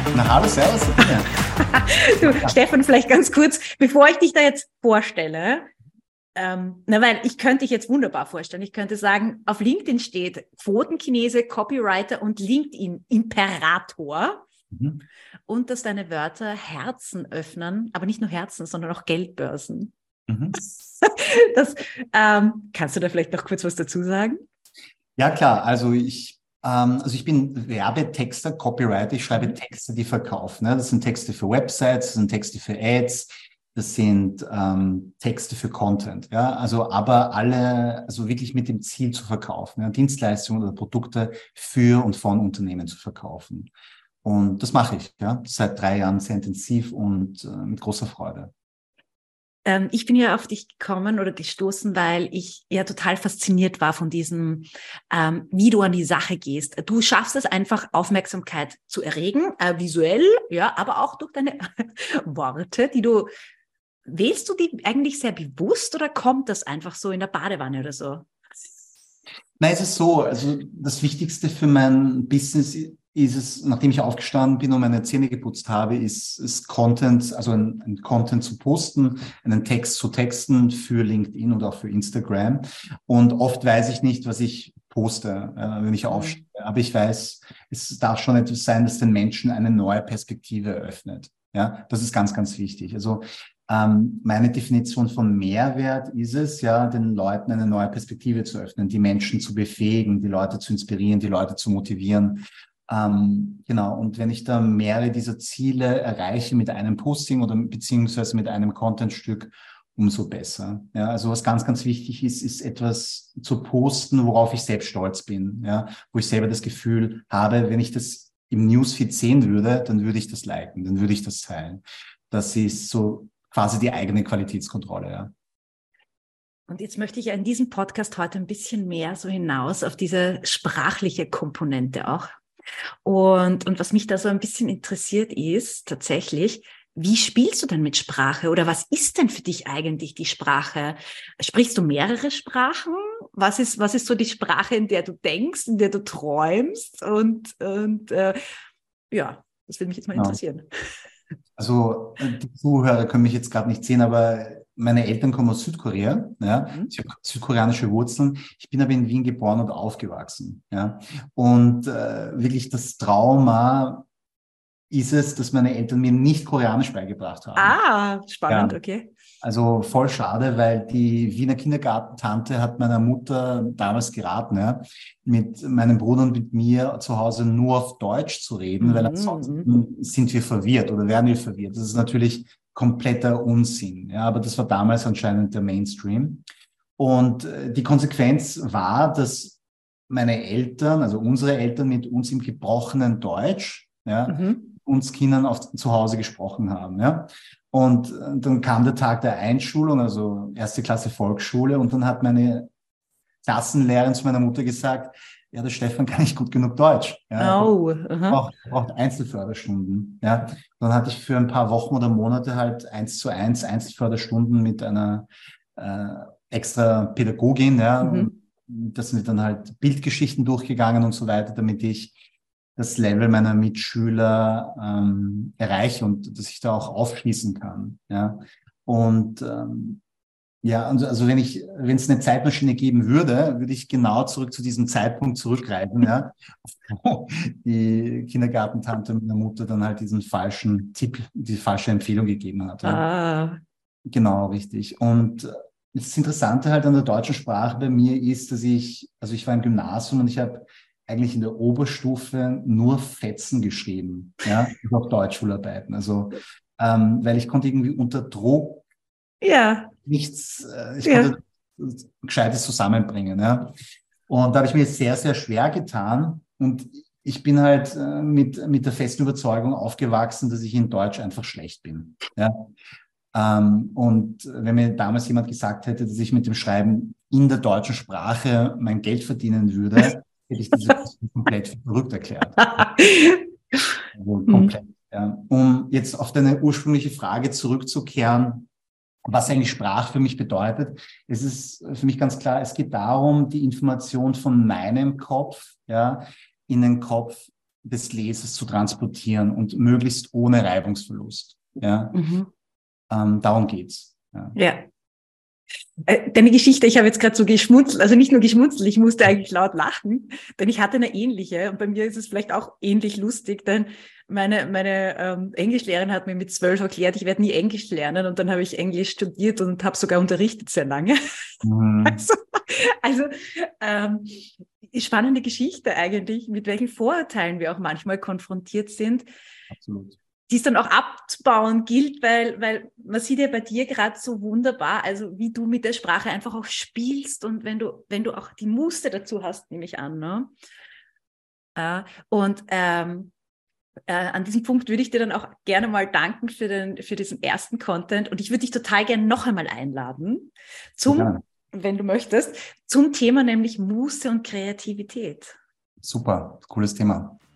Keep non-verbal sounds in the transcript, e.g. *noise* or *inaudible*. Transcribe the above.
Na, hallo, servus. Sabine. *laughs* Du, Stefan, vielleicht ganz kurz, bevor ich dich da jetzt vorstelle, ähm, na, weil ich könnte dich jetzt wunderbar vorstellen. Ich könnte sagen, auf LinkedIn steht Quotenchinese, Copywriter und LinkedIn-Imperator. Mhm. Und dass deine Wörter Herzen öffnen, aber nicht nur Herzen, sondern auch Geldbörsen. Mhm. *laughs* Das, ähm, kannst du da vielleicht noch kurz was dazu sagen? Ja, klar. Also ich, ähm, also ich bin Werbetexter, Copywriter. Ich schreibe Mhm. Texte, die verkaufen. Ne? Das sind Texte für Websites, das sind Texte für Ads, das sind ähm, Texte für Content. Ja, also aber alle, also wirklich mit dem Ziel zu verkaufen, ja? Dienstleistungen oder Produkte für und von Unternehmen zu verkaufen. Und das mache ich, ja, seit drei Jahren sehr intensiv und äh, mit großer Freude. Ähm, ich bin ja auf dich gekommen oder gestoßen, weil ich ja total fasziniert war von diesem, ähm, wie du an die Sache gehst. Du schaffst es einfach, Aufmerksamkeit zu erregen, äh, visuell, ja, aber auch durch deine *laughs* Worte, die du, wählst du die eigentlich sehr bewusst oder kommt das einfach so in der Badewanne oder so? Nein, es ist so, also das Wichtigste für mein Business ist es, nachdem ich aufgestanden bin und meine Zähne geputzt habe, ist, ist Content, also ein, ein Content zu posten, einen Text zu texten für LinkedIn oder auch für Instagram. Und oft weiß ich nicht, was ich poste, äh, wenn ich aufstehe. Aber ich weiß, es darf schon etwas sein, das den Menschen eine neue Perspektive eröffnet. Ja, das ist ganz, ganz wichtig. Also ähm, meine Definition von Mehrwert ist es, ja, den Leuten eine neue Perspektive zu öffnen, die Menschen zu befähigen, die Leute zu inspirieren, die Leute zu motivieren. Ähm, genau. Und wenn ich da mehrere dieser Ziele erreiche mit einem Posting oder beziehungsweise mit einem Contentstück, umso besser. Ja, also was ganz, ganz wichtig ist, ist etwas zu posten, worauf ich selbst stolz bin. Ja, wo ich selber das Gefühl habe, wenn ich das im Newsfeed sehen würde, dann würde ich das liken, dann würde ich das teilen. Das ist so quasi die eigene Qualitätskontrolle, ja. Und jetzt möchte ich in diesem Podcast heute ein bisschen mehr so hinaus auf diese sprachliche Komponente auch. Und, und was mich da so ein bisschen interessiert ist, tatsächlich, wie spielst du denn mit Sprache oder was ist denn für dich eigentlich die Sprache? Sprichst du mehrere Sprachen? Was ist, was ist so die Sprache, in der du denkst, in der du träumst? Und, und äh, ja, das würde mich jetzt mal Ja. interessieren. Also äh, die Zuhörer können mich jetzt gerade nicht sehen, aber meine Eltern kommen aus Südkorea. Ja, Mhm. ich habe südkoreanische Wurzeln. Ich bin aber in Wien geboren und aufgewachsen. Ja, und äh, wirklich das Trauma ist es, dass meine Eltern mir nicht Koreanisch beigebracht haben. Ah, spannend, Ja. okay. Also voll schade, weil die Wiener Kindergartentante hat meiner Mutter damals geraten, ja, mit meinem Bruder und mit mir zu Hause nur auf Deutsch zu reden, weil Mhm. ansonsten sind wir verwirrt oder werden wir verwirrt. Das ist natürlich kompletter Unsinn, ja, aber das war damals anscheinend der Mainstream. Und äh, die Konsequenz war, dass meine Eltern, also unsere Eltern mit uns im gebrochenen Deutsch, ja, Mhm. uns Kindern auf, zu Hause gesprochen haben. Ja? Und äh, dann kam der Tag der Einschulung, also erste Klasse Volksschule, und dann hat meine Klassenlehrerin zu meiner Mutter gesagt, ja, der Stefan kann nicht gut genug Deutsch. Ja, Oh, er aha. braucht, er braucht Einzelförderstunden. Ja. Dann hatte ich für ein paar Wochen oder Monate halt eins zu eins Einzelförderstunden mit einer äh, extra Pädagogin. Ja. Mhm. Das sind dann halt Bildgeschichten durchgegangen und so weiter, damit ich das Level meiner Mitschüler ähm, erreiche und dass ich da auch aufschließen kann. Ja. Und ähm, ja, also, also wenn ich, wenn es eine Zeitmaschine geben würde, würde ich genau zurück zu diesem Zeitpunkt zurückreisen, ja, *laughs* die Kindergartentante meiner Mutter dann halt diesen falschen Tipp, die falsche Empfehlung gegeben hat. Ja. Ah, Genau, richtig. Und das Interessante halt an der deutschen Sprache bei mir ist, dass ich, also ich war im Gymnasium und ich habe eigentlich in der Oberstufe nur Fetzen geschrieben, ja, auch Deutschschularbeiten. Also, ähm, weil ich konnte irgendwie unter Druck ja. nichts, äh, ich Ja. konnte Gescheites zusammenbringen. Ja. Und da habe ich mir sehr, sehr schwer getan. Und ich bin halt äh, mit, mit der festen Überzeugung aufgewachsen, dass ich in Deutsch einfach schlecht bin. Ja. Ähm, und wenn mir damals jemand gesagt hätte, dass ich mit dem Schreiben in der deutschen Sprache mein Geld verdienen würde, *laughs* hätte ich diese Person komplett verrückt erklärt. *laughs* Also komplett. Ja, um jetzt auf deine ursprüngliche Frage zurückzukehren, was eigentlich Sprache für mich bedeutet. Es ist für mich ganz klar, es geht darum, die Information von meinem Kopf ja, in den Kopf des Lesers zu transportieren und möglichst ohne Reibungsverlust. Ja. Mhm. Ähm, darum geht's. Ja. ja. Äh, deine Geschichte, ich habe jetzt gerade so geschmunzelt, also nicht nur geschmunzelt, ich musste eigentlich laut lachen, denn ich hatte eine ähnliche und bei mir ist es vielleicht auch ähnlich lustig, denn meine, meine ähm, Englischlehrerin hat mir mit zwölf erklärt, ich werde nie Englisch lernen und dann habe ich Englisch studiert und habe sogar unterrichtet sehr lange. Mhm. *laughs* Also, also ähm, spannende Geschichte eigentlich, mit welchen Vorurteilen wir auch manchmal konfrontiert sind. Absolut die es dann auch abzubauen gilt, weil, weil man sieht ja bei dir gerade so wunderbar, also wie du mit der Sprache einfach auch spielst und wenn du, wenn du auch die Muster dazu hast, nehme ich an. Ne? Äh, und ähm, äh, an diesem Punkt würde ich dir dann auch gerne mal danken für, den, für diesen ersten Content und ich würde dich total gerne noch einmal einladen zum, ja. wenn du möchtest, zum Thema nämlich Muße und Kreativität. Super, cooles Thema.